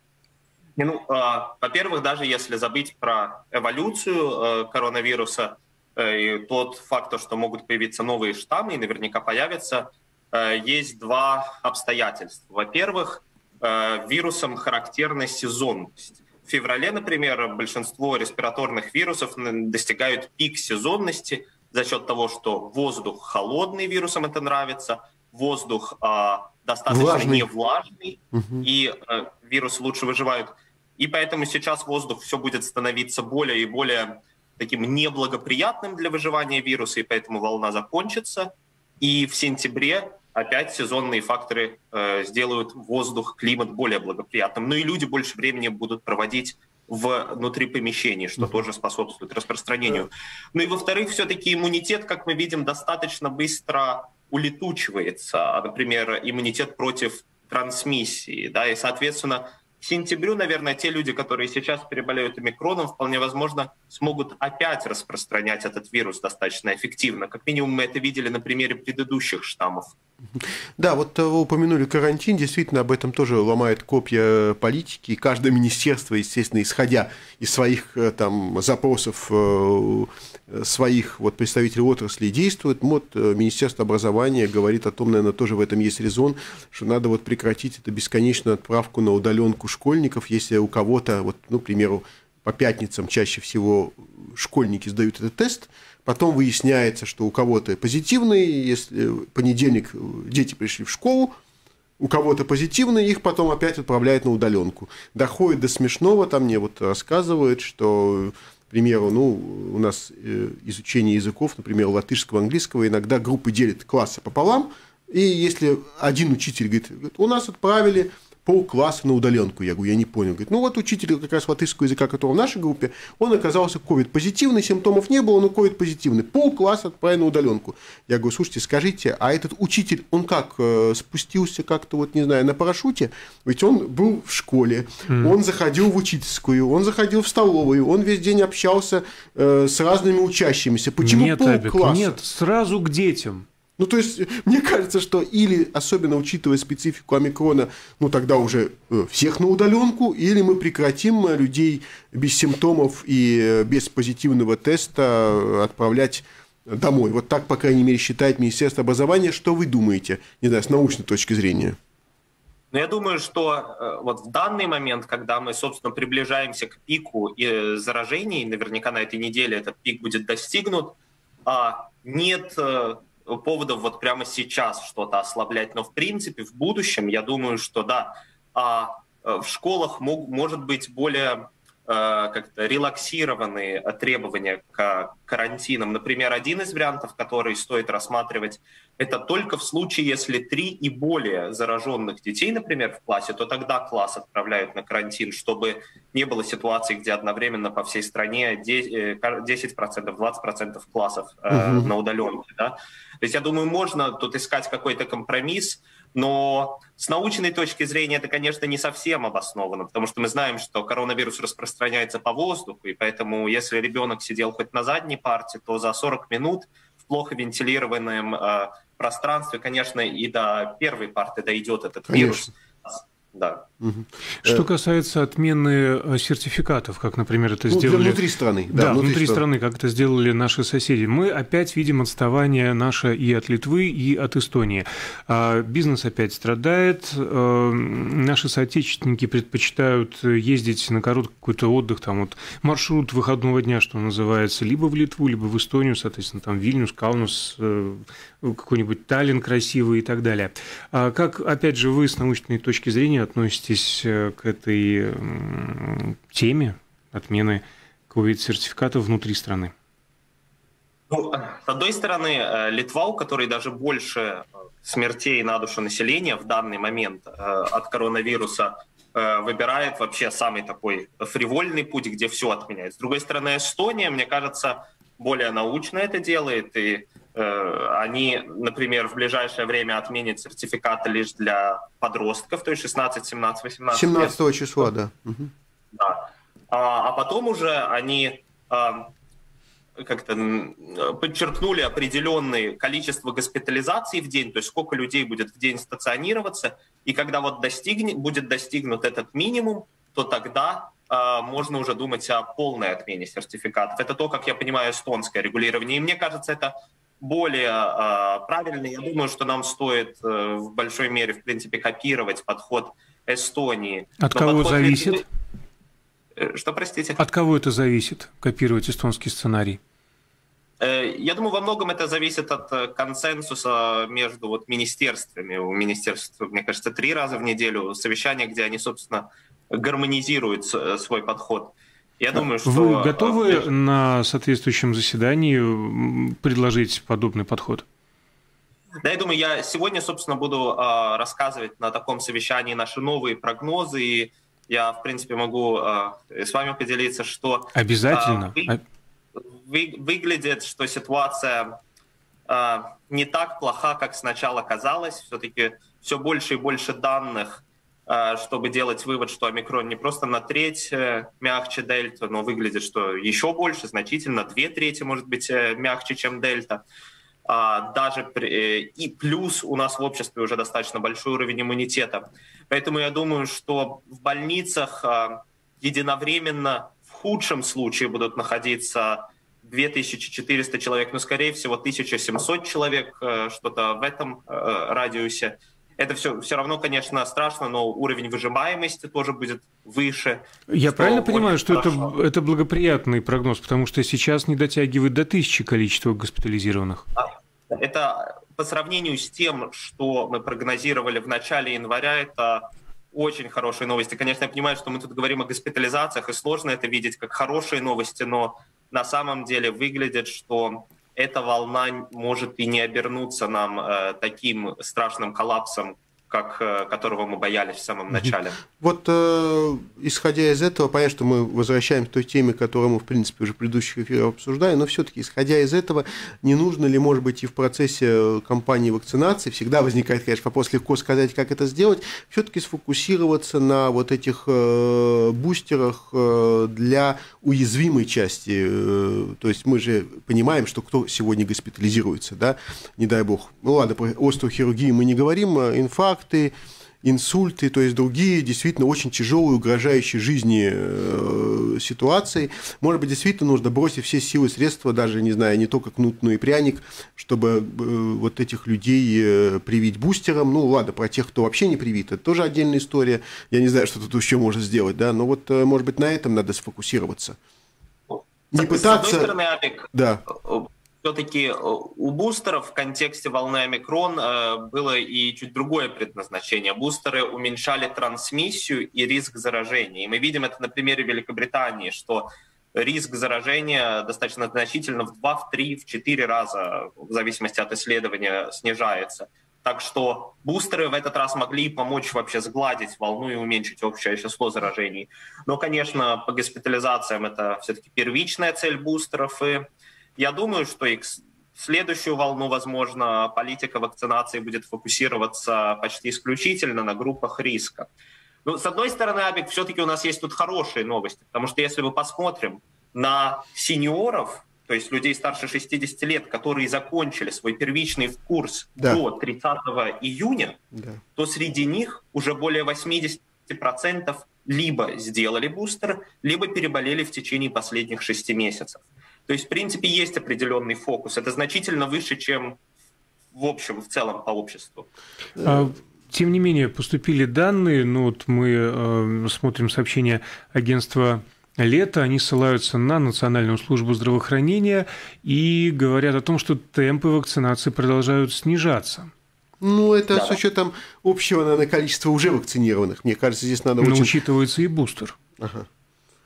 Ну, э, во-первых, даже если забыть про эволюцию э, коронавируса и тот факт, что могут появиться новые штаммы, и наверняка появятся, есть два обстоятельства. Во-первых, э, вирусам характерна сезонность. В феврале, например, большинство респираторных вирусов достигают пик сезонности за счет того, что воздух холодный, вирусам это нравится, воздух э, достаточно влажный. невлажный, угу. и э, вирусы лучше выживают. И поэтому сейчас воздух все будет становиться более и более таким неблагоприятным для выживания вируса, и поэтому волна закончится. И в сентябре опять сезонные факторы э, сделают воздух, климат более благоприятным. Ну и люди больше времени будут проводить внутри помещений, что тоже способствует распространению. Ну и во-вторых, все-таки иммунитет, как мы видим, достаточно быстро улетучивается. Например, иммунитет против трансмиссии. Да, и, соответственно, к сентябрю, наверное, те люди, которые сейчас переболеют омикроном, вполне возможно, смогут опять распространять этот вирус достаточно эффективно. Как минимум мы это видели на примере предыдущих штаммов. Да, вот вы упомянули карантин, действительно об этом тоже ломает копья политики. И каждое министерство, естественно, исходя из своих э, там запросов э, своих вот представителей отрасли действует. Вот э, Министерство образования говорит о том, наверное, тоже в этом есть резон, что надо вот прекратить эту бесконечную отправку на удаленку школьников, если у кого-то, вот, ну, к примеру, по пятницам чаще всего школьники сдают этот тест, потом выясняется, что у кого-то позитивный, если в понедельник дети пришли в школу, у кого-то позитивный, их потом опять отправляют на удаленку. Доходит до смешного, там мне вот рассказывают, что к примеру, ну, у нас э, изучение языков, например, латышского, английского, иногда группы делят классы пополам, и если один учитель говорит, у нас отправили полкласса на удаленку. Я говорю, я не понял. Говорит, ну вот учитель как раз латышского языка, который в нашей группе, он оказался ковид-позитивный, симптомов не было, но ковид-позитивный. Полкласса отправили на удаленку. Я говорю, слушайте, скажите, а этот учитель, он как, э, спустился как-то, вот не знаю, на парашюте? Ведь он был в школе, mm. он заходил в учительскую, он заходил в столовую, он весь день общался э, с разными учащимися. Почему нет, полкласса? Абик, нет, сразу к детям. Ну, то есть, мне кажется, что или, особенно учитывая специфику омикрона, ну, тогда уже э, всех на удаленку, или мы прекратим э, людей без симптомов и э, без позитивного теста отправлять домой. Вот так, по крайней мере, считает Министерство образования. Что вы думаете, не знаю, с научной точки зрения? Но я думаю, что вот в данный момент, когда мы, собственно, приближаемся к пику заражений, наверняка на этой неделе этот пик будет достигнут, а нет поводов вот прямо сейчас что-то ослаблять, но в принципе в будущем я думаю, что да, а э, в школах мог, может быть более Э, как-то релаксированные требования к карантинам. Например, один из вариантов, который стоит рассматривать, это только в случае, если три и более зараженных детей, например, в классе, то тогда класс отправляют на карантин, чтобы не было ситуации, где одновременно по всей стране 10%, 20% классов э, угу. на удаленке. Да? То есть я думаю, можно тут искать какой-то компромисс, но с научной точки зрения это, конечно, не совсем обосновано, потому что мы знаем, что коронавирус распространяется по воздуху, и поэтому если ребенок сидел хоть на задней парте, то за 40 минут в плохо вентилированном э, пространстве, конечно, и до первой парты дойдет этот конечно. вирус. Да. Угу. Что касается отмены э, сертификатов, как, например, это ну, сделали... внутри страны. Да, да внутри, внутри страны, как это сделали наши соседи. Мы опять видим отставание наше и от Литвы, и от Эстонии. А бизнес опять страдает. А, наши соотечественники предпочитают ездить на короткий какой-то отдых, там вот маршрут выходного дня, что называется, либо в Литву, либо в Эстонию, соответственно, там Вильнюс, Каунус, э, какой-нибудь Таллин красивый и так далее. А как, опять же, вы с научной точки зрения относитесь э, к этой теме отмены COVID-сертификатов внутри страны? Ну, с одной стороны, э, Литва, у которой даже больше э, смертей на душу населения в данный момент от коронавируса, выбирает вообще самый такой фривольный путь, где все отменяет. С другой стороны, Эстония, мне кажется, более научно это делает, и они, например, в ближайшее время отменят сертификаты лишь для подростков, то есть 16, 17, 18 17 лет. числа, да. Да. А, а потом уже они а, как-то подчеркнули определенное количество госпитализаций в день, то есть сколько людей будет в день стационироваться, и когда вот достигнет, будет достигнут этот минимум, то тогда э, можно уже думать о полной отмене сертификатов. Это то, как я понимаю, эстонское регулирование. И мне кажется, это более э, правильный. Я думаю, что нам стоит э, в большой мере, в принципе, копировать подход Эстонии. От Но кого зависит? Литвы... Э, что, простите? От кого это зависит, копировать эстонский сценарий? Э, я думаю, во многом это зависит от э, консенсуса между вот министерствами. У министерств, мне кажется, три раза в неделю совещания, где они, собственно, гармонизируют свой подход. Я думаю, что... Вы готовы а, на соответствующем заседании предложить подобный подход? Да, я думаю, я сегодня, собственно, буду э, рассказывать на таком совещании наши новые прогнозы, и я, в принципе, могу э, с вами поделиться, что... Обязательно. Э, вы, вы, выглядит, что ситуация не так плоха, как сначала казалось. Все-таки все больше и больше данных чтобы делать вывод, что омикрон не просто на треть э, мягче дельта, но выглядит, что еще больше, значительно, две трети может быть э, мягче, чем дельта. А, даже и плюс у нас в обществе уже достаточно большой уровень иммунитета. Поэтому я думаю, что в больницах единовременно в худшем случае будут находиться 2400 человек, но, скорее всего, 1700 человек, что-то в этом радиусе. Это все, все равно, конечно, страшно, но уровень выживаемости тоже будет выше. Я правильно понимаю, что это, это благоприятный прогноз, потому что сейчас не дотягивает до тысячи количества госпитализированных? Это по сравнению с тем, что мы прогнозировали в начале января, это очень хорошие новости. Конечно, я понимаю, что мы тут говорим о госпитализациях, и сложно это видеть как хорошие новости, но на самом деле выглядит, что эта волна может и не обернуться нам э, таким страшным коллапсом, как, э, которого мы боялись в самом начале. Вот э, исходя из этого, понятно, что мы возвращаемся к той теме, которую мы, в принципе, уже в предыдущих эфирах обсуждали, но все-таки, исходя из этого, не нужно ли, может быть, и в процессе кампании вакцинации, всегда возникает, конечно, вопрос, легко сказать, как это сделать, все-таки сфокусироваться на вот этих э, бустерах э, для уязвимой части. Э, то есть мы же понимаем, что кто сегодня госпитализируется, да, не дай бог. Ну ладно, про острую хирургию мы не говорим, а инфаркты, инсульты, то есть другие действительно очень тяжелые, угрожающие жизни э, ситуации. Может быть, действительно нужно бросить все силы и средства, даже, не знаю, не только кнут, но и пряник, чтобы э, вот этих людей э, привить бустером. Ну, ладно, про тех, кто вообще не привит, это тоже отдельная история. Я не знаю, что тут еще можно сделать, да, но вот, может быть, на этом надо сфокусироваться. Не пытаться... С одной стороны, Алик, да все-таки э, у бустеров в контексте волны омикрон э, было и чуть другое предназначение. Бустеры уменьшали трансмиссию и риск заражения. И мы видим это на примере Великобритании, что риск заражения достаточно значительно в 2, в 3, в 4 раза, в зависимости от исследования, снижается. Так что бустеры в этот раз могли помочь вообще сгладить волну и уменьшить общее число заражений. Но, конечно, по госпитализациям это все-таки первичная цель бустеров, и я думаю, что и следующую волну, возможно, политика вакцинации будет фокусироваться почти исключительно на группах риска. Ну, с одной стороны, Абик, все-таки у нас есть тут хорошие новости, потому что если мы посмотрим на сеньоров, то есть людей старше 60 лет, которые закончили свой первичный курс да. до 30 июня, да. то среди них уже более 80% либо сделали бустер, либо переболели в течение последних 6 месяцев. То есть, в принципе, есть определенный фокус. Это значительно выше, чем в общем, в целом по обществу. А, тем не менее, поступили данные, ну вот мы э, смотрим сообщения агентства лета, они ссылаются на Национальную службу здравоохранения и говорят о том, что темпы вакцинации продолжают снижаться. Ну, это да. с учетом общего, наверное, количества уже вакцинированных. Мне кажется, здесь надо Но очень... учитывается и бустер. Ага.